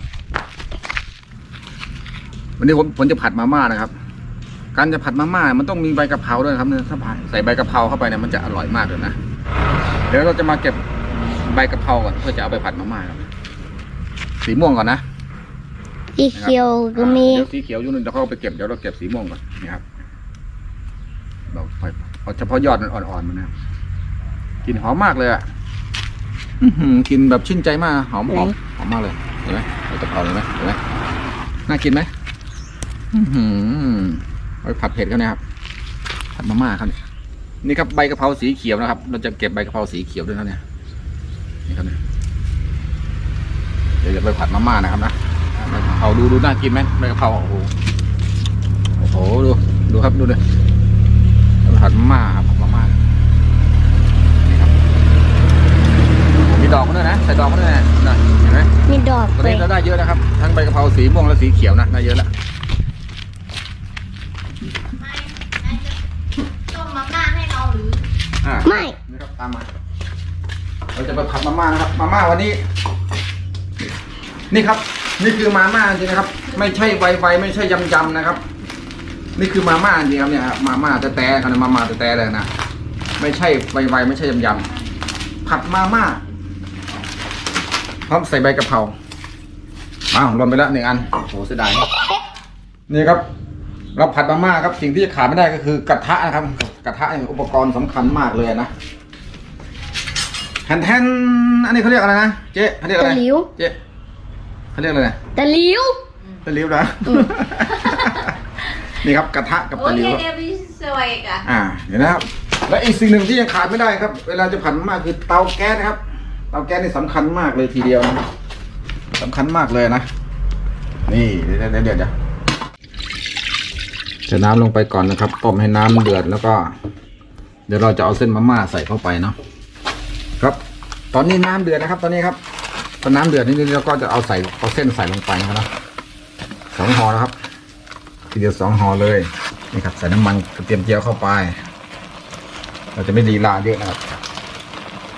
วันนี้ผมผมจะผัดมาม่านะครับ การจะผัดมาม่ามันต้องมีใบกะเพราด้วยนะครับเนี่ยถ้าผัดใส่ใบกะเพราเข้าไปเนี่ยมันจะอร่อยมากเลยนะ เดี๋ยวเราจะมาเก็บใบกะเพราก่อนเพื่อจะเอาไปผัดมาม่าครับสีม่วงก่อนนะสีเขียวก็มีเดี๋ยวสีเขียวอยู่นึงเดี๋ยวเขาเอาไปเก็บเดี๋ยวเราเก็บสีม่วงก่อนนี่ครับเราเอาเฉพาะยอดมันอ่อนๆมันนะครับกลินหอมมากเลยอะ อื้อหือกลินแบบชื่นใจมากหอมหอมหอมมากเลยเห็นไหมใบกะเพราเลยไหมเห็นไหมน่ากินไหมอื้อหือเอาไปผัดเผ็ดกันนะครับผัดมาม่าครับเนี่ยนี่ครับใบกะเพราสีเขียวนะครับ เราจะเก็บใบกะเพราสีเขียวด้วยนะเนี่ยนี่ครับเนี่ยเดี๋ยวจะไปผัดมาม่านะครับนะใบกะเพราดูดูน่ากินไหมใบกะเพราโอ้โหโอ้โหดูดูครับดูเลยผัดมาม่าครับผัดมาม่านี่ครับมี ดอกมันด้วยนะ ใส่ดอกมันด้วยนะน่ะเห็นไหมมีดอกตอนเลนี้ยเราได้เยอะนะครับ ทั้งใบกะเพราสีม่วงและสีเขียวนะ ได้เยอะแล้วต้มมาม่าให้เราหรือ อ่าไม่ นะครับตามมา เราจะไปผัดมาม่านะครับ มาม่าวันนี้ นี่ครับ นี่คือมาม่าจริงนะครับ ไม่ใช่ไวไวไม่ใช่ยำยำนะครับ นี่คือมาม่าจริงครับเนี่ยครับมาม่าแต่แต่ๆครับมาม่าแต่แต่ๆเลยนะ ไม่ใช่ไวไวไม่ใช่ยำยำผัดมาม่า พร้อมใส่ใบกะเพราอ้าวหล่นไปแล้วหนึ่งอันโอ้โหเสียดายนี่ครับ เราผัดมาม่าครับสิ่งที่จะขาดไม่ได้ก็คือกระทะนะครับ กระทะเนี่ยอุปกรณ์สำคัญมากเลยนะแทนแทนอันนี้เขาเรียกอะไรนะเจ๊เขาเรียกอะไรตะหลิวเจ๊เขาเรียกอะไรนะตะหลิวตะหลิวนะนี่ครับกระทะกับโอ้ตะยหลิวเดวิสวยกะอ่าเดี๋ยวนะครับและอีกสิ่งหนึ่งที่ยังขาดไม่ได้ครับ เวลาจะผัดมาม่าคือเตาแก๊สนะครับ เตาแก๊สนี่สำคัญมากเลยทีเดียวนะสำคัญมากเลยนะ นี่เดี๋ยวเดี๋ยวเดี๋ยวจะน้ำลงไปก่อนนะครับ ต้มให้น้ำเดือดแล้วก็ เดี๋ยวเราจะเอาเส้นมาม่าใส่เข้าไปเนาะครับ ตอนนี้น้ำเดือดนะครับ ตอนนี้ครับตอนน้ำเดือดนิดๆเราก็จะเอาใส่เอาเส้นใส่ลงไปนะครับนะสองห่อนะครับ ทีเดียวสองห่อเลยนี่ครับใส่น้ำมันกระเทียมเจียวเข้าไป เราจะไม่ดีลาเยอะนะครับ